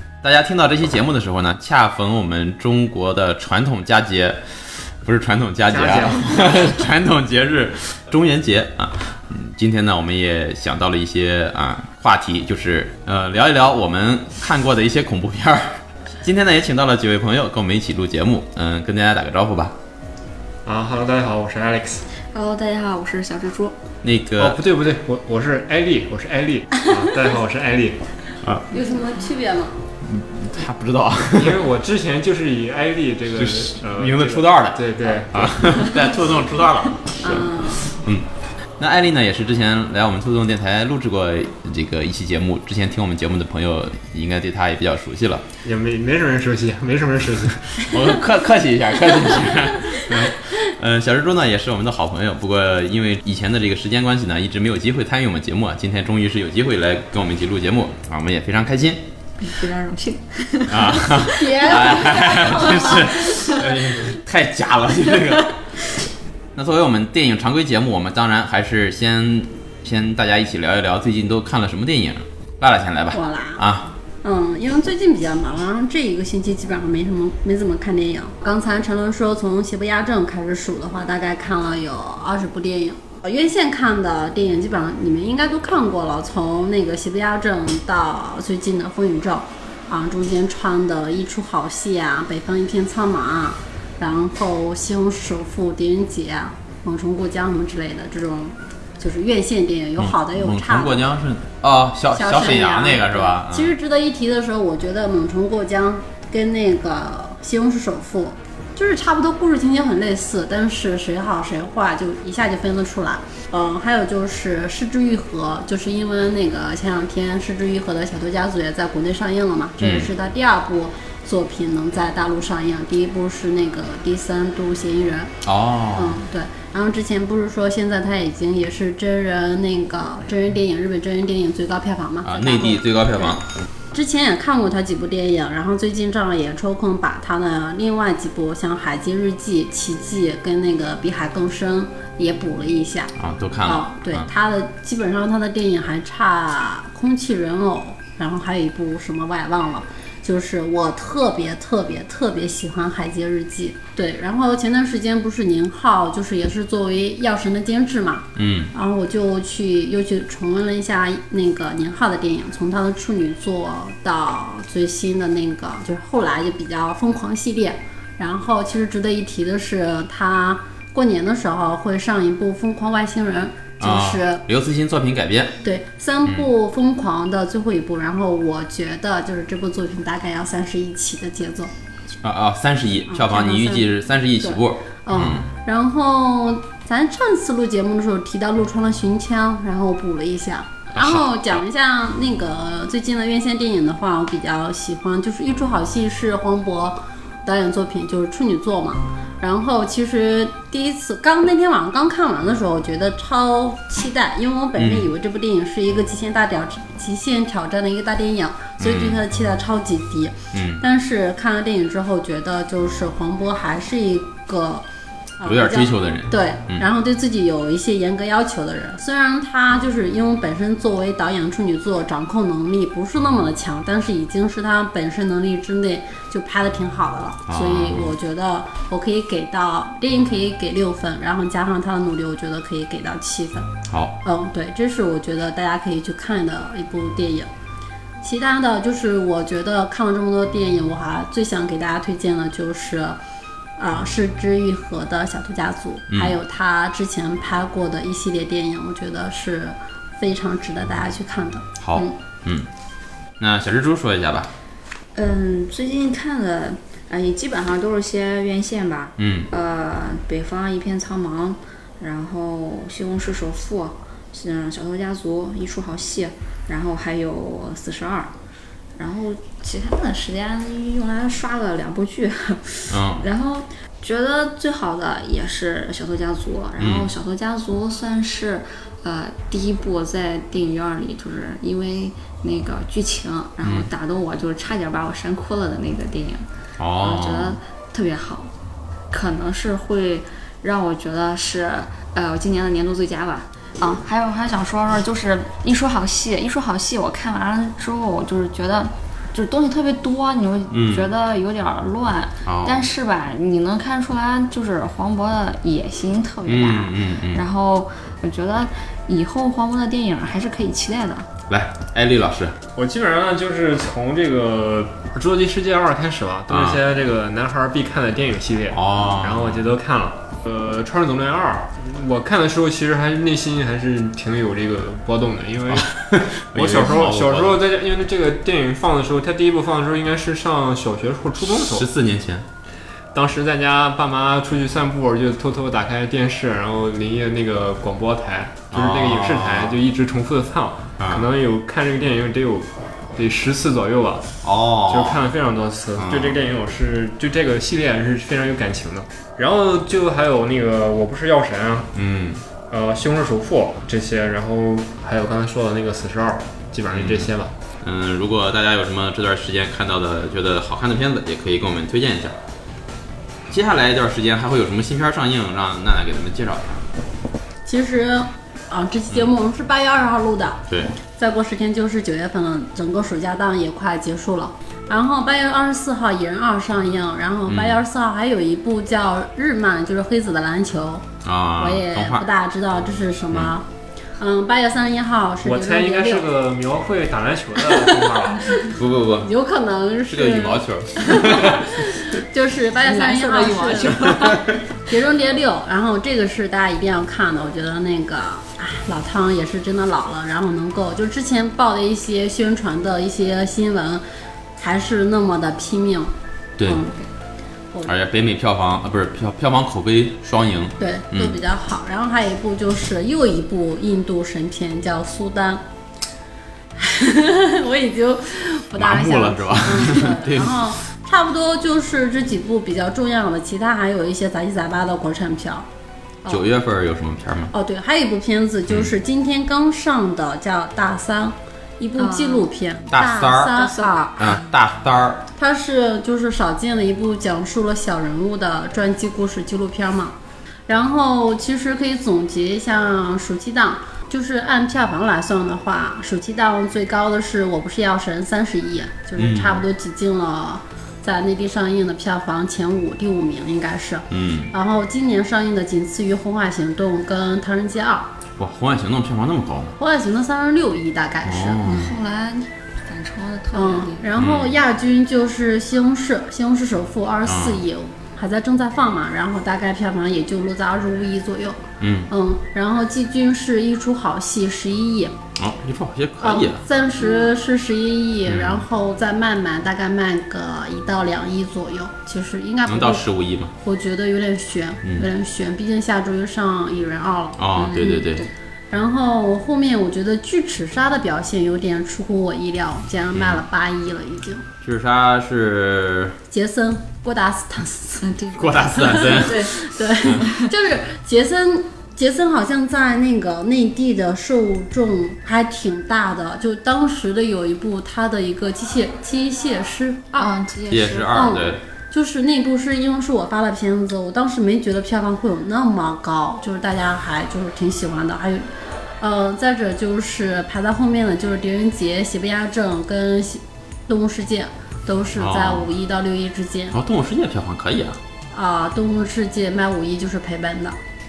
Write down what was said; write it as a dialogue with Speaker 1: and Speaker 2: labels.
Speaker 1: 大家听到这期节目的时候呢，恰逢我们中国的传统佳节，不是传统佳节啊， 传统节日中元节啊。嗯，今天呢，我们也想到了一些啊话题，就是呃聊一聊我们看过的一些恐怖 片儿。今天呢，也请到了几位朋友跟我们一起录节目，嗯，跟大家打个招呼吧。
Speaker 2: 啊哈喽，大家好，我是 Alex。
Speaker 3: Hello，大家好，我是小蜘蛛，
Speaker 1: 那
Speaker 2: 哦，
Speaker 1: 个
Speaker 2: 不对不对，我我是艾丽，我是艾 丽。啊，大家好，我是艾丽。
Speaker 3: 有什么区别吗？
Speaker 1: 他不知道，啊
Speaker 2: 因为我之前就是以艾丽这 个
Speaker 1: 就是
Speaker 2: 呃
Speaker 1: 名字
Speaker 2: 这个
Speaker 1: 出道的
Speaker 2: 对对
Speaker 1: 啊，在兔洞出道了。
Speaker 3: 嗯，
Speaker 1: 那艾丽呢，也是之前来我们兔洞电台录制过这个一期节目，之前听我们节目的朋友应该对她也比较熟悉 了。
Speaker 2: 也没没什么人熟悉，没什么人熟悉。
Speaker 1: 我客客气一下，客气一下。嗯，呃，小蜘蛛呢也是我们的好朋友，不过因为以前的这个时间关系呢，一直没有机会参与我们节目啊。今天终于是有机会来跟我们一起录节目啊，我们也非常开心
Speaker 3: 非常荣幸。
Speaker 1: 啊！
Speaker 3: 别，
Speaker 1: 真是、哎太假了，这个。那作为我们电影常规节目，我们当然还是先先大家一起聊一聊最近都看了什么电影。辣辣先来吧，
Speaker 3: 我啦
Speaker 1: 啊，
Speaker 3: 嗯，因为最近比较忙，然后这一个星期基本上没什么，没怎么看电影。刚才陈伦说，从《邪不压正》开始数的话，大概看了有二十部电影。呃院线看的电影基本上你们应该都看过了，从那个《邪不压正》到最近的《风雨咒》，啊，中间穿的一出好戏啊，《北方一片苍茫》啊，然后《西红柿首富》《狄仁杰》啊，《猛虫过江》什么之类的，这种就是院线电影，有好的也有
Speaker 1: 嗯猛
Speaker 3: 差
Speaker 1: 虫
Speaker 3: 的。
Speaker 1: 过江是哦，小
Speaker 3: 小
Speaker 1: 沈
Speaker 3: 阳
Speaker 1: 阳那个是吧？嗯
Speaker 3: 其实值得一提的时候，我觉得《猛虫过江》跟那个《西红柿首富》就是差不多，故事情节很类似，但是谁好谁坏就一下就分得出来。嗯，还有就是《失之愈合》，就是因为那个前两天《失之愈合》的《小偷家族》也在国内上映了嘛，
Speaker 1: 嗯
Speaker 3: 这也是他第二部作品能在大陆上映，第一部是那个《第三度嫌疑人》。
Speaker 1: 嗯哦
Speaker 3: 嗯，，对。然后之前不是说现在他已经也是真人那个真人电影，日本真人电影最高票房嘛？
Speaker 1: 啊，
Speaker 3: 在大
Speaker 1: 内
Speaker 3: 陆
Speaker 1: 地最高票房，
Speaker 3: 之前也看过他几部电影，然后最近正好也抽空把他的另外几部，像《海街日记》《奇迹》跟那个《比海更深》也补了一下。
Speaker 1: 啊，都看了。
Speaker 3: 哦，对
Speaker 1: 嗯，
Speaker 3: 他的基本上他的电影还差《空气人偶》，然后还有一部什么我也忘了。就是我特别特别特别喜欢《海街日记》，对。然后前段时间不是宁浩，就是也是作为《药神》的监制嘛，
Speaker 1: 嗯，
Speaker 3: 然后我就去又去重温了一下那个宁浩的电影，从他的处女作到最新的那个，就是后来就比较疯狂系列。然后其实值得一提的是，他过年的时候会上一部《疯狂外星人》，
Speaker 1: 啊
Speaker 3: 就是、
Speaker 1: 刘慈欣作品改编，
Speaker 3: 对三部疯狂的最后一部。然后我觉得就是这部作品大概要三十亿起的节奏，
Speaker 1: 啊啊，三十亿
Speaker 3: 啊
Speaker 1: 票房，
Speaker 3: 票房
Speaker 1: 你预计是三十亿起步，
Speaker 3: 嗯，然后咱上次录节目的时候提到陆川的《寻枪》，然后我补了一下。然后讲一下那个最近的院线电影的话，我比较喜欢就是《一出好戏》是黄渤导演作品，就是处女作嘛。然后其实第一次刚那天晚上刚看完的时候，我觉得超期待，因为我本身以为这部电影是一个极限大挑极限挑战的一个大电影，所以对它的期待超级低。
Speaker 1: 嗯，
Speaker 3: 但是看了电影之后，觉得就是黄渤还是一个、呃、
Speaker 1: 有点
Speaker 3: 比较
Speaker 1: 追求的人，
Speaker 3: 对，
Speaker 1: 嗯
Speaker 3: 然后对自己有一些严格要求的人，虽然他就是因为本身作为导演处女作掌控能力不是那么的强，但是已经是他本身能力之内就拍的挺好的了，
Speaker 1: 啊
Speaker 3: 所以我觉得我可以给到电影可以给六分，然后加上他的努力，我觉得可以给到七分。
Speaker 1: 好，
Speaker 3: 嗯，对，这是我觉得大家可以去看的一部电影。其他的就是，我觉得看了这么多电影，我还最想给大家推荐的就是，啊、是枝裕和的《小偷家族》还有他之前拍过的一系列电影，我觉得是非常值得大家去看的。
Speaker 1: 好，嗯，那小蜘蛛说一下吧，
Speaker 4: 嗯，最近看的，哎、也基本上都是些院线吧。
Speaker 1: 嗯，
Speaker 4: 呃，北方一片苍茫，然后西红柿首富，嗯，小偷家族，一出好戏，然后还有四十二，然后其他的时间用来刷了两部剧，
Speaker 1: 嗯，
Speaker 4: 然后觉得最好的也是《小偷家族》，然后《小偷家族》算是呃第一部在电影院里，就是因为那个剧情，然后打动我，就是差点把我扇哭了的那个电影，我觉
Speaker 1: 哦
Speaker 4: 得，特别好，可能是会让我觉得是呃今年的年度最佳吧。啊，还有还想说说，就是一出好戏，一出好戏，我看完了之后，我就是觉得。就是东西特别多，你
Speaker 1: 嗯
Speaker 4: 会觉得有点儿乱，
Speaker 1: 哦
Speaker 4: 但是吧，你能看出来，就是黄渤的野心特别大。
Speaker 1: 嗯嗯嗯，
Speaker 4: 然后我觉得以后黄渤的电影还是可以期待的。
Speaker 1: 来，艾丽老师，
Speaker 2: 我基本上呢就是从这个啊《侏罗纪世界二》开始吧，都是一些这个男孩儿必看的电影系列。
Speaker 1: 哦
Speaker 2: 然后我就都看了。呃，《超人总动员二》，我看的时候其实还内心还是挺有这个波动的，因为 我小时候小时候在家因为这个电影放的时候，它第一部放的时候应该是上小学或初中的时候
Speaker 1: 十，四年前，
Speaker 2: 当时在家爸妈出去散步，就偷偷打开电视，然后林业那个广播台，就是那个影视台
Speaker 1: 哦，
Speaker 2: 就一直重复的放，
Speaker 1: 啊
Speaker 2: 可能有看这个电影得有得十次左右吧，
Speaker 1: 哦，
Speaker 2: 就看了非常多次。对这个电影我是对这个系列还是非常有感情的。然后就还有那个我不是药神啊，
Speaker 1: 嗯，
Speaker 2: 呃，西红柿首富这些，然后还有刚才说的那个死侍二，基本上就这些吧。
Speaker 1: 嗯，如果大家有什么这段时间看到的觉得好看的片子，也可以给我们推荐一下。接下来一段时间还会有什么新片上映，让娜娜给咱们介绍一下。
Speaker 3: 其实啊，这期节目我们是八月二十号录的，
Speaker 1: 对，
Speaker 3: 再过十天就是九月份了，整个暑假档也快结束了。然后八月二十四号《蚁人二》上映，然后八月二十四号还有一部叫日漫，就是《黑子的篮球》，
Speaker 1: 啊，
Speaker 3: 我也
Speaker 1: 动
Speaker 3: 不
Speaker 1: 画，
Speaker 3: 大知道这是什么。嗯，八月三十一号是
Speaker 2: 我
Speaker 3: 流
Speaker 2: 猜
Speaker 3: 浪
Speaker 2: 应
Speaker 3: 节
Speaker 2: 该是
Speaker 3: 六，
Speaker 2: 个描绘打篮球的动画吧。
Speaker 1: 不不不，
Speaker 3: 有可能
Speaker 1: 是个羽毛球，
Speaker 3: 就是八月三十一号
Speaker 4: 蓝色的羽毛
Speaker 3: 是
Speaker 4: 球
Speaker 3: 《 碟中谍六》，然后这个是大家一定要看的。我觉得那个哎，老汤也是真的老了，然后能够就之前报的一些宣传的一些新闻，还是那么的拼命。
Speaker 1: 对，
Speaker 3: 嗯，
Speaker 1: 而且北美票房啊不是票票房口碑双赢，
Speaker 3: 对，
Speaker 1: 嗯
Speaker 3: 都比较好。然后还有一部就是又一部印度神片叫《苏丹》， 我已经不
Speaker 1: 麻
Speaker 3: 大
Speaker 1: 木
Speaker 3: 想嗯
Speaker 1: 了是吧？ 对
Speaker 3: 然后差不多就是这几部比较重要的，其他还有一些杂七杂八的国产片儿。
Speaker 1: 九月份有什么片吗？
Speaker 3: 哦，对，还有一部片子就是
Speaker 1: 嗯
Speaker 3: 今天刚上的，叫《大三》，一部纪录片。
Speaker 1: 啊大三儿
Speaker 3: 大三儿，
Speaker 1: 啊，大三儿，
Speaker 3: 它是就是少见的一部讲述了小人物的传记故事纪录片嘛。然后其实可以总结一下暑期档，就是按票房来算的话，暑期档最高的是《我不是药神》三十亿，就是差不多挤进了在内地上映的票房前五第五名应该是。
Speaker 1: 嗯，
Speaker 3: 然后今年上映的仅次于《红海行动》跟《唐人街二》，
Speaker 1: 哇，《红海行动》票房那么高呢？
Speaker 3: 《红海行动》三十六亿大概是。
Speaker 1: 哦，
Speaker 4: 后来反超的特别
Speaker 3: 嗯
Speaker 4: 厉，害。
Speaker 3: 然后亚军就是西红柿，西红柿首富二十四
Speaker 1: 啊
Speaker 3: 亿，还在正在放嘛，然后大概票房也就落在二十五亿左右。
Speaker 1: 嗯，
Speaker 3: 嗯，然后季军是一出好戏十一亿，
Speaker 1: 哦，一说好像可以啊，
Speaker 3: 暂时是十一
Speaker 1: 嗯
Speaker 3: 亿，然后再慢慢大概卖个一到两亿左右，其实应该不
Speaker 1: 能到
Speaker 3: 会，
Speaker 1: 十嗯五亿吗？
Speaker 3: 我觉得有点悬，有点悬，毕竟下周就上蚁人二了。
Speaker 1: 哦，对对对，
Speaker 3: 然后后面我觉得巨齿鲨的表现有点出乎我意料，竟然卖了八亿了已经。
Speaker 1: 巨鲨是
Speaker 3: 杰森·郭达斯坦 斯，
Speaker 4: 嗯，对，
Speaker 1: 郭达斯坦森，
Speaker 4: 对，
Speaker 3: 对，就是杰森。杰森好像在那个内地的受众还挺大的，就当时的有一部他的一个机械机械师啊，
Speaker 4: 啊，这
Speaker 1: 也是二
Speaker 3: 哦
Speaker 1: 对，嗯
Speaker 3: 就是那部是因为是我发的片子，我当时没觉得票房会有那么高，就是大家还就是挺喜欢的，还有。呃，再者就是排在后面的就是《狄仁杰》《邪不压正》跟《动物世界》，都是在
Speaker 1: 哦
Speaker 3: 五亿到六亿之间。
Speaker 1: 然后《哦动物世界》票房可以啊。
Speaker 3: 啊，《动物世界》卖五亿就是赔本的。